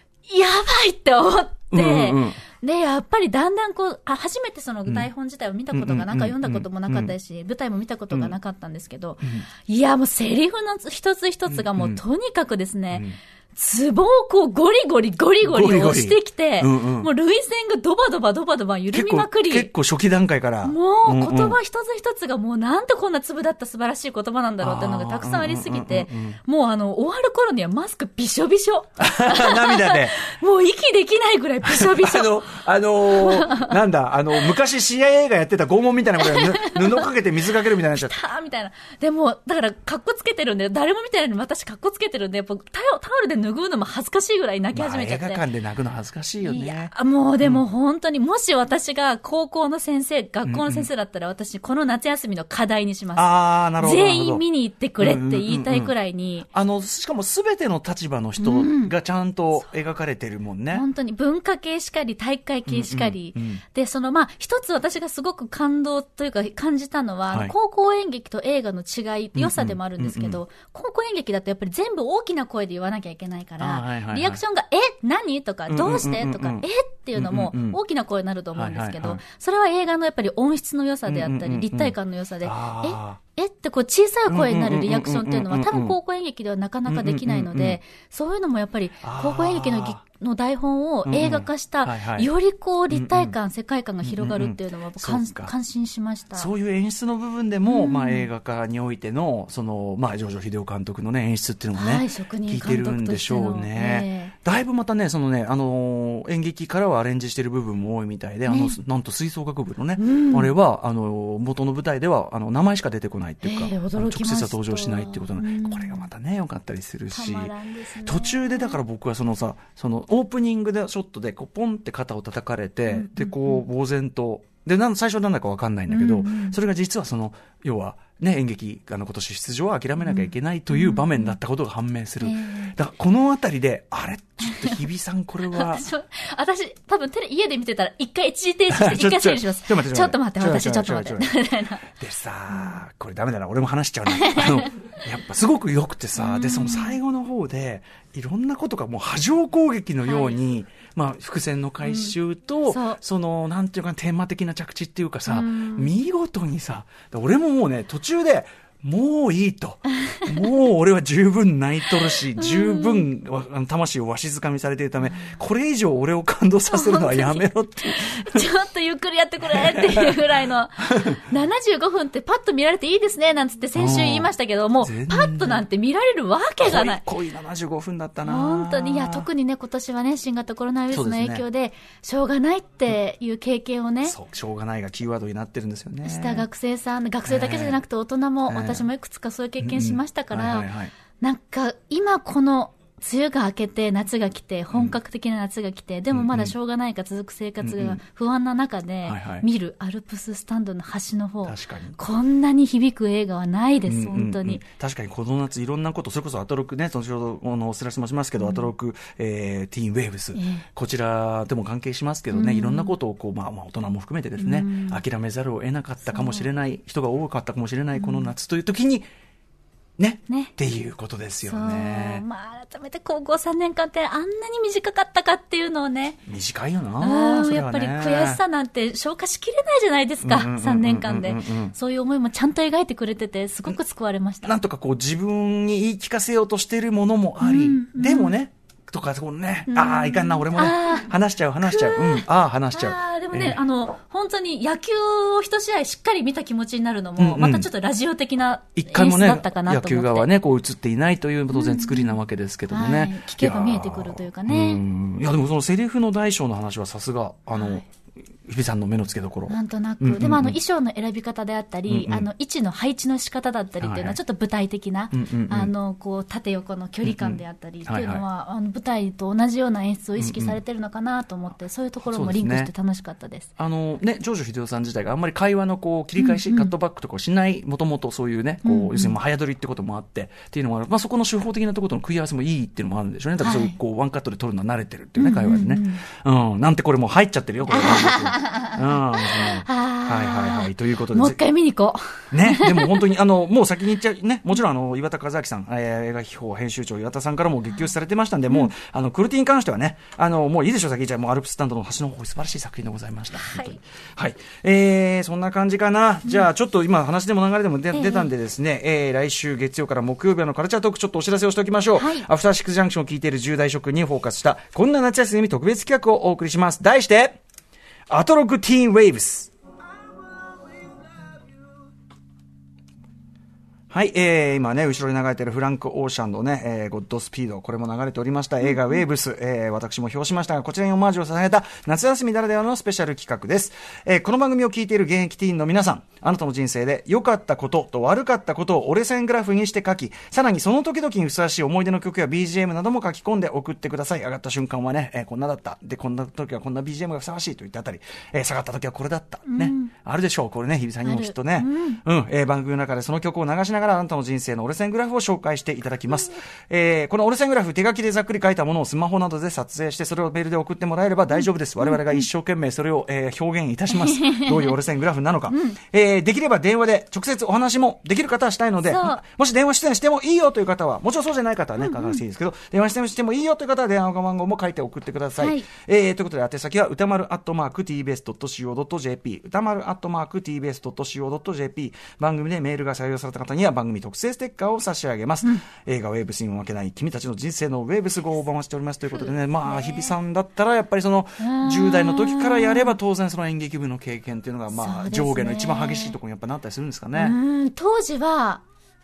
やばいって思って、うんうんで、やっぱりだんだんこう、あ初めてその台本自体を見たことがうなんんかうんうん読んだこともなかったし、舞台も見たことがなかったんですけど、いや、もうセリフの一つ一つがもうとにかくですね、ツボをこうゴリゴリゴリゴゴリリゴリ押してきて、うんうんもう涙腺がドバドバドバドバ緩結み構まくり。結構初期段階から。もう言んん葉一つ一つがもうなんてこんな粒だった素晴らしい言葉なんだろうっていうのがたくさんありすぎてあーうんうんうん、もうあの、終わる頃にはマスクびしょびしょ。 涙 で。もう息できないぐらいびしょ びしあょ。の、あの ーなんだ、あの、昔 CIA がやってた拷問みたいなことで ぬ布かけて水かけるみたいになっちゃった。あーみたいな。でも、だから、かっこつけてるんで、誰も見てないのに私かっこつけてるんで、やっぱタオタオルで濡拭うのも恥ずかしいぐらい泣きま始あめちゃ映って。画館で泣くの恥ずかしいよいねや。、もうでも本当に、もし私が高校の先生、学校の先生だったら、私、この夏休みの課題にします。ああ、なるほど。全員見に。に行ってくれって言いたいくらいに、あの、しかも全ての立場の人がちゃんと描かれてるもんね。本当に文化系しかり、体育会系しかり、うんうんうんで、その、まあ、一つ私がすごく感動というか感じたのは、はい高校演劇と映画の違い、良さでもあるんですけど、う高校演劇だとやっぱり全部大きな声で言わなきゃいけないから、あーはいはいはいリアクションが、え何とか、んうんうんうんどうしてとか、えっていうのもうんうんうん大きな声になると思うんですはいけはいはどい、それは映画のやっぱり音質の良さであっうんうたんうんうり、ん立体感の良さで、えあえってこう小さい声になるリアクションっていうのうはんうんう多んうんうん分高校演劇ではなかなかできないのうんうんうんうんで、そういうのもやっぱりあー高校演劇のぎの台本を映画化しうんうんはいはた、いよりこう立体感、世界観が広がるっていうのうんうんはうん感そうか感心しました。そういう演出の部分でも、まあ、映画化においての、その、まあ、上場秀夫監督のね、演出っていうのもね、はい職人聞いてるんでしょう監督としてのねえ。だいぶまたね、そのね、あのー演劇からはアレンジしてる部分も多いみたいで、あのね、なんと吹奏楽部のね、あれは、あのー、元の舞台では、あの、名前しか出てこないっていうか、ええ驚きあの直接はました登場しないっていうことなうのんこれがまたね、良かったりするし。たまらんですね途中でだから僕はそのさそのオープニングでショットでこうポンって肩を叩かれて、でこう呆然とでなん最初なんだかわかんないんだけど、うんそれが実はその要は、ね、演劇あの今年出場は諦めなきゃいけないという場面だったことが判明する、ええだからこの辺りであれちょっと日比さんこれは。私は、私、多分テレ、家で見てたら、一回一時停止して、一回整理します。ちょちょちょっと待って、ちょ私、ちちょょっと待っちょて。みたいな。でさこれダメだな俺も話し ちゃうなあのやっぱすごく良くてさでその最後の方でいろんなことがもう波状攻撃のように、まあ、伏線の回収と、んそうそのなんていうかテーマ的な着地っていうかさ、うん見事にさ俺ももうね途中でもういい と。もう俺は十分泣いとるし、十分わあの魂をわしづかみされているため、これ以上俺を感動させるのはやめろっていうちょっとゆっくりやってくれっていうぐらいの、75分ってパッと見られていいですねなんつって先週言いましたけど、もう全然パッとなんて見られるわ けがない。濃い濃い75分だったな本当に、いや、特にね、今年はね、新型コロナウイルスの影響で、しょうがないっていう経験をね、そう、しょうがないがキーワードになってるんですよね。した学生さん、学生だけじゃなくて大人も、ええ私もいくつかそういう経験しましたかうんうんはいはいはらい、なんか今この梅雨が明けて夏が来て、本格的な夏が来て、でもまだしょうがないが続く生活が不安な中ではいはい、見るアルプススタンドの端の方、確かにこんなに響く映画はないです、うんうんうん本当に。確かにこの夏いろんなこと、それこそアトロックね、後ほどあのお知らせもしますけど、アトロック、えーティーンウェーブス、ええこちらでも関係しますけどね、いろんなことをこう、まあ、まあ大人も含めてですね、諦めざるを得なかったかもしれない、人が多かったかもしれない、この夏という時に、ね、ねっていうことですよそう、ね。まあ改めて高校3年間ってあんなに短かったかっていうのをね、短いよな、うんそれやっはぱねり悔しさなんて消化しきれないじゃないですか、うんうんうんうんうん3年間で。そういう思いもちゃんと描いてくれてて、すごく救われました。なんとかこう自分に言い聞かせようとしてるものもあり、でもね、とか、こうね、ああ、いかんな、俺もねあ、話しちゃう、話しちゃう、うん、ああ、話しちゃう。ああー、でもえね、えあの、本当に野球を一試合しっかり見た気持ちになるのうんも、うんまたちょっとラジオ的な演一回も出ね、だったかなと野思って。球側はね、こう映っていないという当然作りなわけですけどもね。はい聞けば見えてくるというかねいやーうんいや、でもそのセリフの大小の話はさすが、あの、日比さんの目の付けどころ。なんとなく、うんうんうんでもあの衣装の選び方であったり、あの位置の配置の仕方だったはりっていういのはいはちょっと舞台的な、うんうんうんあのこう縦横の距離感であったりっていうんうのは、うんはあの舞台と同じような演出を意識されてるのかなと思って、そういうところもリンクして楽しかったです。あのね、ジョージ秀夫さん自体があんまり会話のこう切り返し、カットバックとかをしない、もともとそういうね、こう、要するにまあ早撮りってこともあって、っていうのもある、まあ、そこの手法的なところとの食い合わせもいいっていうのもあるんでしょうね。だからそういう、はいこう、ワンカットで撮るのは慣れてるっていうね、会話でね。うん、なんてこれもう入っちゃってる よ、これ。うん、うんはいはいはい。ということで。もう一回見に行こね、でも本当に、あの、もう先に言っちゃう、ね、もちろん、あの、岩田和明さん、えー映画秘宝編集長岩田さんからも激推しされてましたんで、もう、あの、クルティに関してはね、あの、もういいでしょう、先に言っちゃうもうアルプススタンドの端の方、素晴らしい作品でございました。本当に。はい。えー、そんな感じかな。じゃあ、ちょっと今、話でも流れでも出出たんでですね、えー、来週月曜から木曜日のカルチャートーク、ちょっとお知らせをしておきましょう。はいアフターシックスジャンクションを聞いている重大職にフォーカスした、こんな夏休み特別企画をお送りします。題して、アトロクティーンウェイブス。はい、えー、今ね、後ろに流れてるフランク・オーシャンのね、えー、ゴッドスピード、これも流れておりました映画、ウェーブス、えー、私も表しましたが、こちらにオマージュを捧げた夏休みならではのスペシャル企画です。えー、この番組を聞いている現役ティーンの皆さん、あなたの人生で良かったことと悪かったことを折れ線グラフにして書き、さらにその時々にふさわしい思い出の曲や BGM なども書き込んで送ってください。上がった瞬間はね、えー、こんなだった。で、こんな時はこんな BGM がふさわしいといったあたり、えー、下がった時はこれだった。ね。あるでしょう、これね、日比さんにもきっとね。うん、えー番組の中でその曲を流しながらあなたの人生の折れ線グラフを紹介していただきます。えーこの折れ線グラフ、手書きでざっくり書いたものをスマホなどで撮影して、それをメールで送ってもらえれば大丈夫です。我々が一生懸命それを、えー表現いたします。 どういう折れ線グラフなのか。えーできれば電話で直接お話もできる方はしたいのでそう、もし電話出演してもいいよという方は、もちろんそうじゃない方はね、書かなくていいですけど、電話出演してもいいよという方は電話番号も書いて送ってください。はいえーということで、宛先は歌丸アットマーク tbs.co.jp、歌丸アットマーク tbs.co.jp、番組でメールが採用された方には番組特製ステッカーを差し上げます。映画ウェーブスにも負けない君たちの人生のウェーブスご応募をしておりますということでね、まあ、日比さんだったらやっぱりその10代の時からやれば当然その演劇部の経験っていうのが、まそあ、うですね上下の一番激しいところにやっぱなったりするんですかうね。ん、当時は、